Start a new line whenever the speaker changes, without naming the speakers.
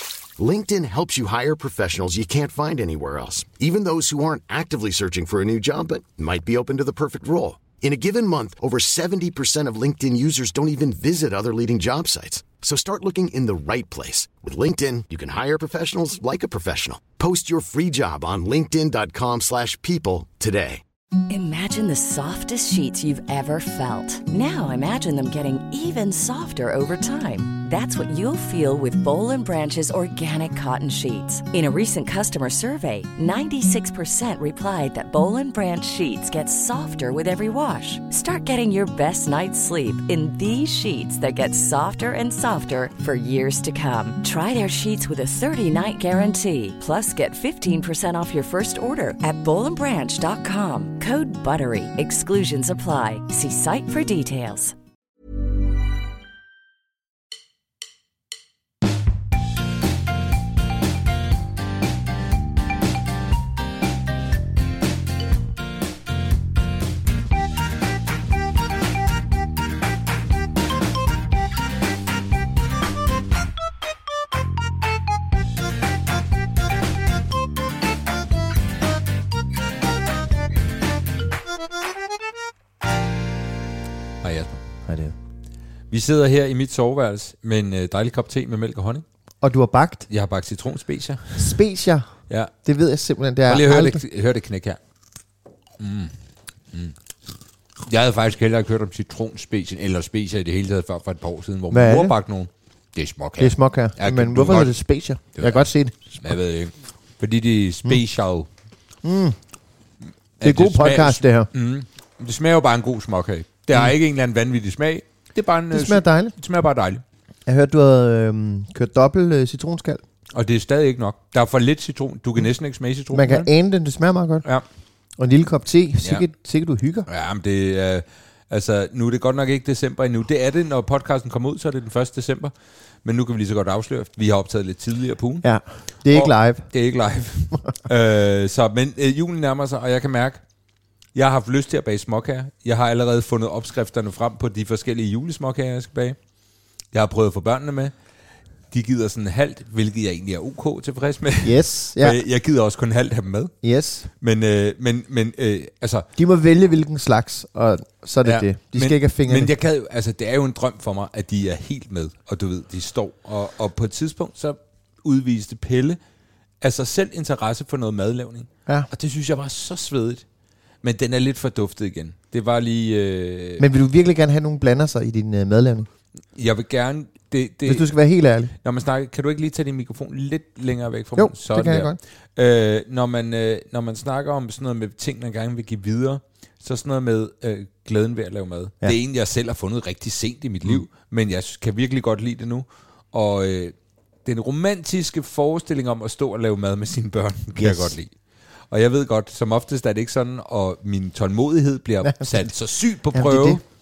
LinkedIn helps you hire professionals you can't find anywhere else, even those who aren't actively searching for a new job but might be open to the perfect role. In a given month, over 70% of LinkedIn users don't even visit other leading job sites. So start looking in the right place. With LinkedIn, you can hire professionals like a professional. Post your free job on linkedin.com/people slash people today.
Imagine the softest sheets you've ever felt. Now imagine them getting even softer over time. That's what you'll feel with Bowl and Branch's organic cotton sheets. In a recent customer survey, 96% replied that Bowl and Branch sheets get softer with every wash. Start getting your best night's sleep in these sheets that get softer and softer for years to come. Try their sheets with a 30-night guarantee. Plus, get 15% off your first order at bowlandbranch.com. Code BUTTERY. Exclusions apply. See site for details.
Hej Jasper.
Hej, det.
Vi sidder her i mit soveværelse med en øh, dejlig kop te med mælk og honning.
Og du har bagt
Jeg har bagt citronspecier.
specia.
Ja.
Det ved jeg simpelthen, det er
Prøv lige at høre
aldrig-
det, hør det knæk her. Mm. Mm. Jeg havde faktisk heller ikke hørt om citronspecier, eller specier i det hele taget før for et par år siden, hvor
Hvad er
min mor
det?
bagte nogen. Det er småkager.
Det er småk her.
Ja,
men
du
hvorfor
kan
hedder
godt-
det specia? Jeg
jeg
kan godt se det.
Jeg ved ikke. Fordi de er special. Mm.
Det er god podcast, det her.
Mm. Det smager jo bare en god småkage. Det har ikke en eller anden vanvittig smag. Det, er bare en,
Det
øh,
smager
sy-
dejligt.
det smager bare dejligt.
Jeg hørte, du havde øhm, kørt dobbelt øh, citronskal.
Og det er stadig ikke nok. Der er for lidt citron. Du kan næsten ikke smage citron.
Mm. Man kan
vel?
ane den, det smager meget godt.
Ja.
Og en lille kop te, sikkert, sikkert du hygger.
Ja, men det er... Altså, nu er det godt nok ikke december endnu. Det er det, når podcasten kommer ud, så er det den 1. december. Men nu kan vi lige så godt afsløre, at vi har optaget lidt tidligere på ugen.
Ja, det er ikke
Og-
live.
Det er ikke live. øh, så, men øh, julen nærmer sig, og jeg kan mærke, jeg har haft lyst til at bage småkager. Jeg har allerede fundet opskrifterne frem på de forskellige julesmåkager, jeg skal bage. Jeg har prøvet at få børnene med. De gider sådan halvt, hvilket jeg egentlig er ok tilfreds med.
Yes, ja.
Ja. Jeg gider også kun halvt have dem med.
Yes.
Men, øh, men, men øh, altså,
De må vælge, hvilken slags, og så er det ja, det. De skal
men,
ikke have fingrene.
Men jeg gad, jo- altså, det er jo en drøm for mig, at de er helt med, og du ved, de står. Og, og på et tidspunkt, så udviste Pelle altså selv interesse for noget madlavning.
Ja.
Og det synes jeg var så svedigt. Men den er lidt forduftet igen. Det var lige... Øh,
Men vil du virkelig gerne have, at nogen blander sig i din øh, madlavning?
jeg vil gerne... Det, det,
Hvis du skal være helt ærlig.
Når man snakker, kan du ikke lige tage din mikrofon lidt længere væk fra
Jo,
munden?
det kan jeg
godt. Øh, når, man, øh, når man snakker om sådan noget med ting, man gerne vil give videre, så sådan noget med øh, glæden ved at lave mad. Ja.
Ja. Mm.
Det er en, jeg selv har fundet rigtig sent i mit liv, men jeg kan virkelig godt lide det nu. Og øh, den romantiske forestilling om at stå og lave mad med sine børn, kan yes. jeg
Yes.
godt lide. Og jeg ved godt, som oftest er det ikke sådan, og min tålmodighed bliver sat så sygt på
Jamen,
prøve.
det er det.